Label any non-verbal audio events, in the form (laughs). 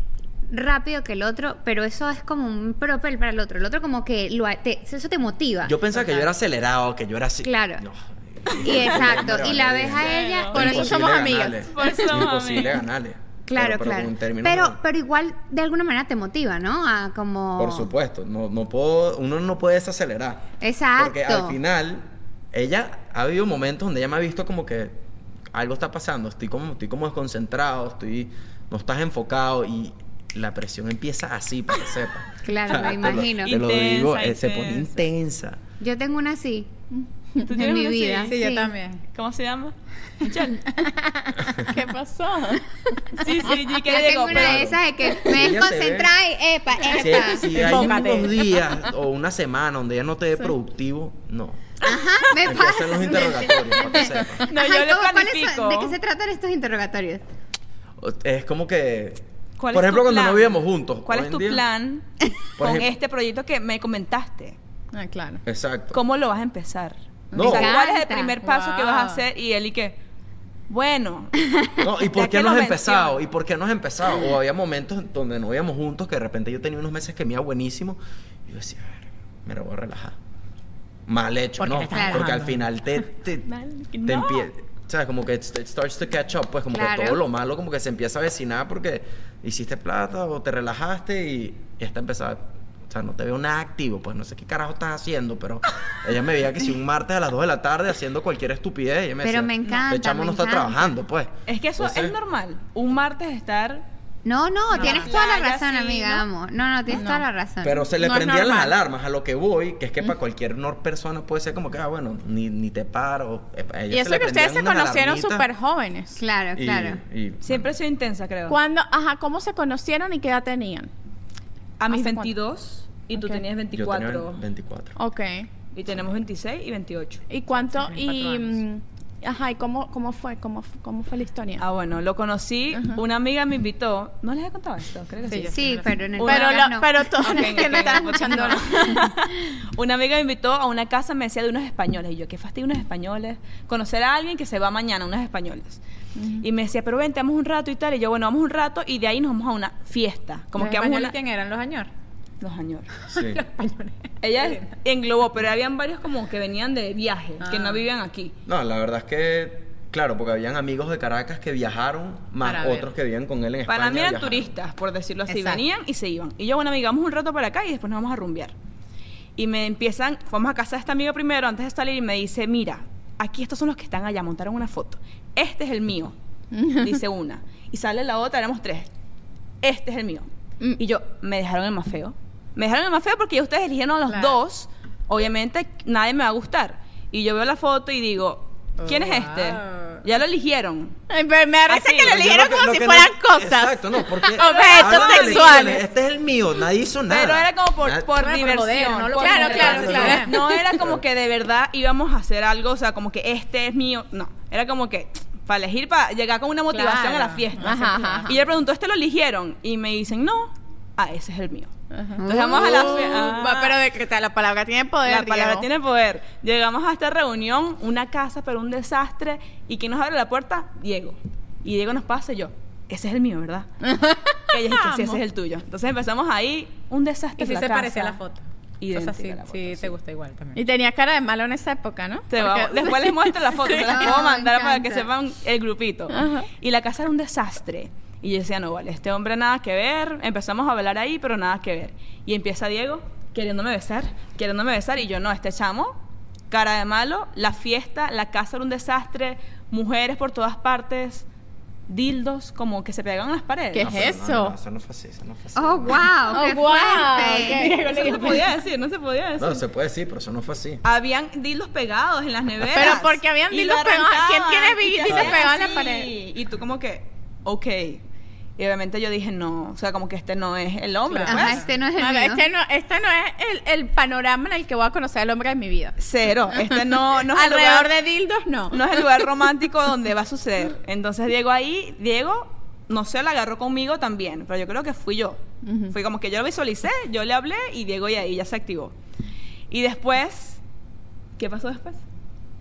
rápido que el otro, pero eso es como un propel para el otro. El otro como que lo, a- te- eso te motiva. Yo pensaba que yo era acelerado, que yo era así. Claro. No. y (laughs) exacto. Y eh, la ves a Bueno, ella. por y- eso somos amigas. Por eso somos Imposible amigas. ganarle. Claro, Pero- pero claro. con términos pero, de- pero igual de alguna manera te motiva, ¿no? A como. Por supuesto, no, no puedo, uno no puede desacelerar. Exacto. Porque al final, ella ha habido momentos donde ella me ha visto como que algo está pasando, estoy como, estoy como desconcentrado, estoy, no estás enfocado y la presión empieza así para que sepa. Claro, me (laughs) te lo- imagino. Te lo digo, Intensa, eh, se pone intensa. Yo tengo una así. ¿Tú en tienes mi una así? vida. Sí, yo Sí. también. ¿Cómo se llama? (laughs) Michelle. ¿Qué pasó? Sí, sí, y que Yo tengo digo, una pero de esas de que Ella me te desconcentra y epa, Si, epa. si hay Enfócate. unos días o una semana donde ella no te ve productivo, no. Ajá, me pasa. Empiezan los interrogatorios para que sepa. (laughs) No, yo le ¿cómo- cuáles son- planifico. ¿De qué se tratan estos interrogatorios? O- Es como que. ¿cuál por es ejemplo, tu cuando no plan? vivíamos juntos. ¿Cuál hoy es en tu día- plan Por con ejemplo- este proyecto que me comentaste? Ah, claro. Exacto. ¿Cómo lo vas a empezar? No. O sea, ¿Cuál es el Encanta. primer paso que Wow. vas a hacer? Y él y que, (laughs) bueno, No, ¿y Ya por qué que no lo has menciona. empezado? ¿Y por qué no has empezado? O había momentos donde no íbamos juntos, que de repente yo tenía unos meses que me iba buenísimo. Y yo decía, a ver, me lo voy a relajar. Mal hecho, Porque ¿no? te estás Porque relajando. al final te, te, Mal- te no. empie- ¿Sabes? Como que it starts to catch up, pues como Claro. que todo lo malo como que se empieza a vecinar porque hiciste plata o te relajaste y, y hasta empezaba. O sea, no te veo nada activo, pues no sé qué carajo estás haciendo, pero ella me veía que si un martes a las 2 de la tarde haciendo cualquier estupidez, ella me Pero decía, me "No, este encanta, chamo me no está encanta". trabajando, pues. es que eso es Entonces- normal. Un martes estar No, no, tienes toda la playa, razón, sí, amiga, ¿no? amo. No, no, tienes toda la razón. Pero se le No es prendían las normal. alarmas a lo que voy, que es que para cualquier nor- persona puede ser como que, ah, bueno, ni, ni te paro. Eh, a ella Y le eso que ustedes prendían se unas conocieron alarmitas súper jóvenes. claro, y- claro. y- siempre ha sido intensa, creo. Cuando, ajá, ¿cómo se conocieron y qué edad tenían? A mis ¿Hace cuánto? 22 y tú Ok. tenías Yo 24. (laughs) tenía 24. Ok. Y tenemos 26 y 28. ¿Y cuánto? Sí, cuatro y, años. mm, ajá, ¿y cómo, cómo fue? ¿Cómo, fu- cómo fue la historia? Ah, bueno, lo conocí. Una amiga me invitó. ¿No les he contado esto? Creo que Sí, sí. yo Sí, pero en el Una pero, podcast lo- no. pero todos los Ok, que ok, me están no, escuchando. no. (laughs) una amiga me invitó a una casa, me decía de unos españoles. Y yo, qué fastidio unos españoles. Conocer a alguien que se va mañana, unos españoles. Y me decía, pero vente, vamos un rato y tal. Y yo, bueno, vamos un rato y de ahí nos vamos a una fiesta. Como ¿Los que vamos españoles a una... quién eran? ¿Los (laughs) añor? Los añores. Sí. Ella englobó, pero habían varios como que venían de viaje, que Ah. no vivían aquí. No, la verdad es que, claro, porque habían amigos de Caracas que viajaron, más Para ver. otros que vivían con él en España. Para mí eran viajaron. turistas, por decirlo así. Exacto. Venían y se iban. Y yo, bueno, amiga, vamos un rato para acá y después nos vamos a rumbear. Y me empiezan, vamos a casa de esta amiga primero antes de salir y me dice, mira, aquí estos son los que están allá, montaron una foto. Este es (laughs) el mío, dice una. Y sale la otra, éramos tres. Este es el mío. Mm. Y yo, me dejaron el más feo. Me dejaron el más feo porque ya ustedes eligieron a los Claro. dos. Obviamente nadie me va a gustar. Y yo veo la foto y digo, ¿quién Oh, es este? wow. ya lo eligieron. Ay, pero me parece Así. que lo Pero yo eligieron lo que- como lo si que no- fueran cosas. Exacto, no, porque. Objetos Ah, sexuales. Este es el mío, nadie hizo nada. Pero era como por, Nad- por Claro, por diversión. joder, no lo por Claro, joder. claro, claro. No era como que de verdad íbamos a hacer algo, o sea, como que este es mío. No, era como que para elegir, para llegar con una motivación a la Claro. fiesta. Ajá, ajá, ajá. Y yo le pregunto, ¿este lo eligieron? Y me dicen, no, ah, ese es el mío. Entonces Uh, vamos a la Uh, fiesta. va, Pero de que tal, la palabra tiene poder. La palabra Diego. tiene poder. Llegamos a esta reunión, una casa, pero un desastre. ¿Y quién nos abre la puerta? Diego. Y Diego nos pasa y yo. Ese es el (laughs) mío, ¿verdad? Ella dice que sí, ese es el tuyo. Entonces empezamos ahí, un desastre. Y si la se casa. parecía a la foto. o Idéntica sea, sí, a la foto, sí, sí. te gusta igual también. Y tenías cara de malo en esa época, ¿no? Te (laughs) va- Porque- después (laughs) les muestro las fotos, se las Ah, puedo me mandar para que encanta. sepan el grupito. Ajá. Y la casa era un desastre. Y yo decía, no, vale, este hombre nada que ver. Empezamos a hablar ahí, pero nada que ver. Y empieza Diego queriéndome besar, queriéndome besar. Y yo, no, este chamo, cara de malo, la fiesta, la casa era un desastre, mujeres por todas partes, dildos como que se pegaban a las paredes. ¿Qué No, es pero no, eso? no, eso no fue así, eso no fue así. Oh, wow, Oh, qué wow, fuerte. ok. (laughs) Eso no se podía decir, no se podía decir. No, se puede decir, pero eso no fue así. Ah. Habían dildos pegados en las neveras. Pero porque habían Y dildos lo pegados. ¿Quién arrancaban, tiene y te dildos hacían pegados en la así. pared? Y tú como que, ok. Y obviamente yo dije, no, o sea, como que este no es el hombre. Ajá, pues. este no es el A mío. ver, este no, este no es el, el panorama en el que voy a conocer al hombre de mi vida. Cero. Este no, no es el Alrededor de lugar- dildos, no. no es el lugar romántico donde va a suceder. Entonces Diego ahí, Diego, no sé, la agarró conmigo también, pero yo creo que fui yo. Fue como que yo lo visualicé, yo le hablé y Diego y ahí ya se activó. Y después, ¿qué pasó después?